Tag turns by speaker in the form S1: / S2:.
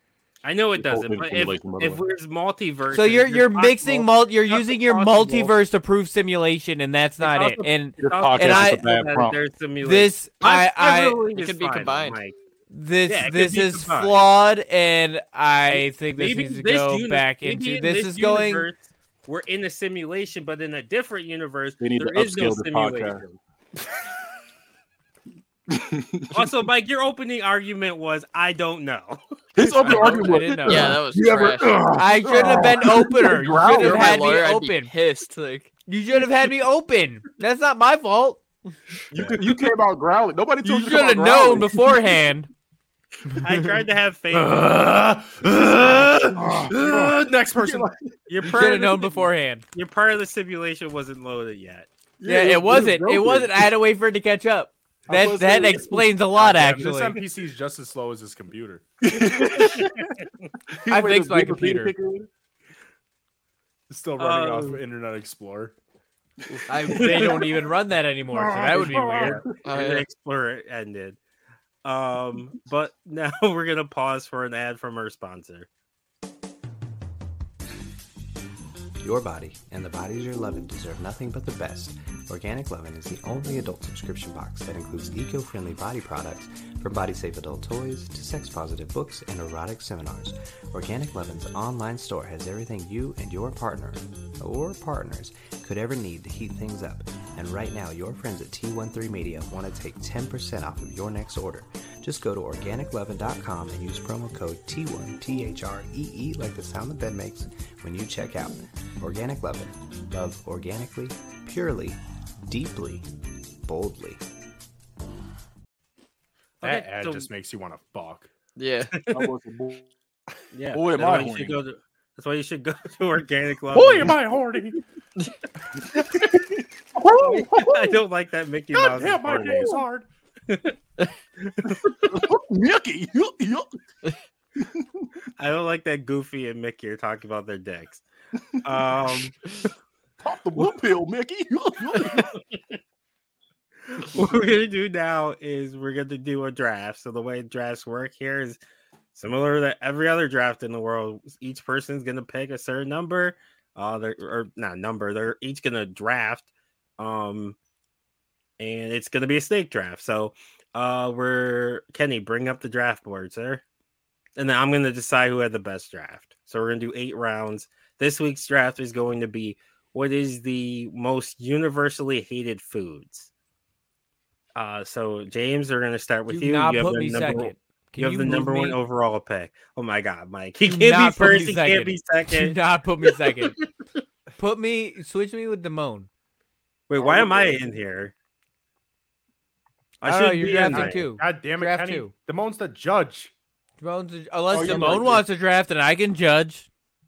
S1: I know it
S2: It's all
S1: doesn't,
S2: been
S1: but if,
S2: simulation, by the
S1: if
S2: way.
S1: there's multiverse,
S3: So you're you're mixing mul- you're
S1: Nothing
S3: using your
S1: possible.
S3: multiverse to prove simulation, and that's not it.
S1: also-
S3: And
S2: Your
S1: I'll-
S2: podcast
S3: and I-
S2: is a bad prompt.
S1: There's simulation.
S3: this I I
S4: It could be combined.
S3: this
S1: Yeah, it could
S3: this
S1: be
S3: is
S1: combined.
S3: flawed, and I think this
S1: Maybe
S3: needs to
S1: this
S3: go
S1: uni-
S3: back
S1: maybe
S3: into
S1: in
S3: this is going.
S1: universe, We're in a simulation, but in a different universe,
S2: They need to
S1: there is no
S2: upscale the podcast.
S1: simulation. also, Mike, your opening argument was I don't know.
S2: His open argument
S3: I
S2: was,
S3: didn't know.
S4: yeah, that was
S2: you ever?
S4: trash.
S3: I shouldn't have been
S1: Oh.
S3: opener. You
S2: Growl.
S3: should
S2: You're
S4: You're
S3: have
S4: my
S3: had me
S4: lawyer. I'd be
S3: open.
S4: pissed. Like
S3: You should have had me open. That's not my fault.
S2: you, you came out growling. Nobody
S3: You
S2: told you. to
S3: should
S2: come out
S3: have known
S2: growling.
S3: beforehand.
S1: I tried to have faith.
S5: Ah, next person.
S1: Your
S3: You
S1: part
S3: should
S1: of
S3: have
S1: the
S3: known
S1: simu-
S3: beforehand.
S1: Your part of the simulation wasn't loaded yet.
S3: Yeah, it wasn't. It wasn't. I had to wait for it to catch up.
S2: I
S3: That
S2: was
S3: that
S2: like-
S3: explains a lot,
S5: This
S3: actually.
S5: NPC is just as slow as his computer.
S3: I fixed my computer.
S5: It's still running off
S1: Um,
S5: of Internet Explorer.
S3: I, they don't even run that anymore, so that would be weird.
S4: oh,
S1: and
S4: yeah.
S1: the Explorer ended. Um, but now we're gonna pause for an ad from our sponsor.
S6: Your body and the bodies you're loving deserve nothing but the best. Organic Lovin' is the only adult subscription box that includes eco-friendly body products from body-safe adult toys to sex-positive books and erotic seminars. Organic Lovin's online store has everything you and your partner or partners could ever need to heat things up. And right now, your friends at T13 Media want to take 10% off of your next order. Just go to organicleaven.com and use promo code T1, T H R E E, like the sound the bed makes, when you check out. Organic Leaven. Love organically, purely, deeply, boldly.
S5: That
S1: Okay,
S5: ad
S1: so-
S5: just makes you want to fuck.
S4: Yeah.
S2: I was a bull.
S1: Yeah.
S2: Boy, am
S1: that's why
S2: I
S1: you
S2: horny.
S1: should go to, that's why you should go to organic level.
S5: Boy, am I horny!
S1: I don't like that Mickey Mouse.
S5: God damn, my
S1: horny.
S5: day is hard.
S2: Yucky. Yuck, yuck.
S1: I don't like that Goofy and Mickey are talking about their dicks. Um,
S2: Pop the blue pill, Mickey. Yuck, yuck.
S1: what we're gonna do now is we're gonna do a draft. So the way drafts work here is similar to every other draft in the world. Each person's gonna pick a certain number, uh, they're, or not number. They're each gonna draft, um, and it's gonna be a snake draft. So, uh, we're Kenny, bring up the draft board, sir, and then I'm gonna decide who had the best draft. So we're gonna do eight rounds. This week's draft is going to be what is the most universally hated foods. Uh, so James, we're gonna start with
S3: Do
S1: you.
S3: not
S1: you have
S3: put
S1: the
S3: me
S1: number-
S3: second. Can
S1: you have the
S3: move
S1: number one
S3: me?
S1: overall pick. Oh my god, Mike. He
S3: Do
S1: can't
S3: not
S1: be
S3: put me
S1: first, he can't be
S3: Do
S1: second.
S3: not put me second. put me, switch me with Damone.
S1: Wait, why am I in here?
S3: I don't know,
S1: should
S3: Oh, you're
S1: be in
S3: drafting
S1: here.
S3: two. too.
S5: God damn it,
S3: Draft
S5: Kenny.
S3: two.
S5: Damone's the judge.
S3: Damone's a, unless
S2: Oh, you're
S3: Damone
S2: right.
S3: wants to draft and I can judge.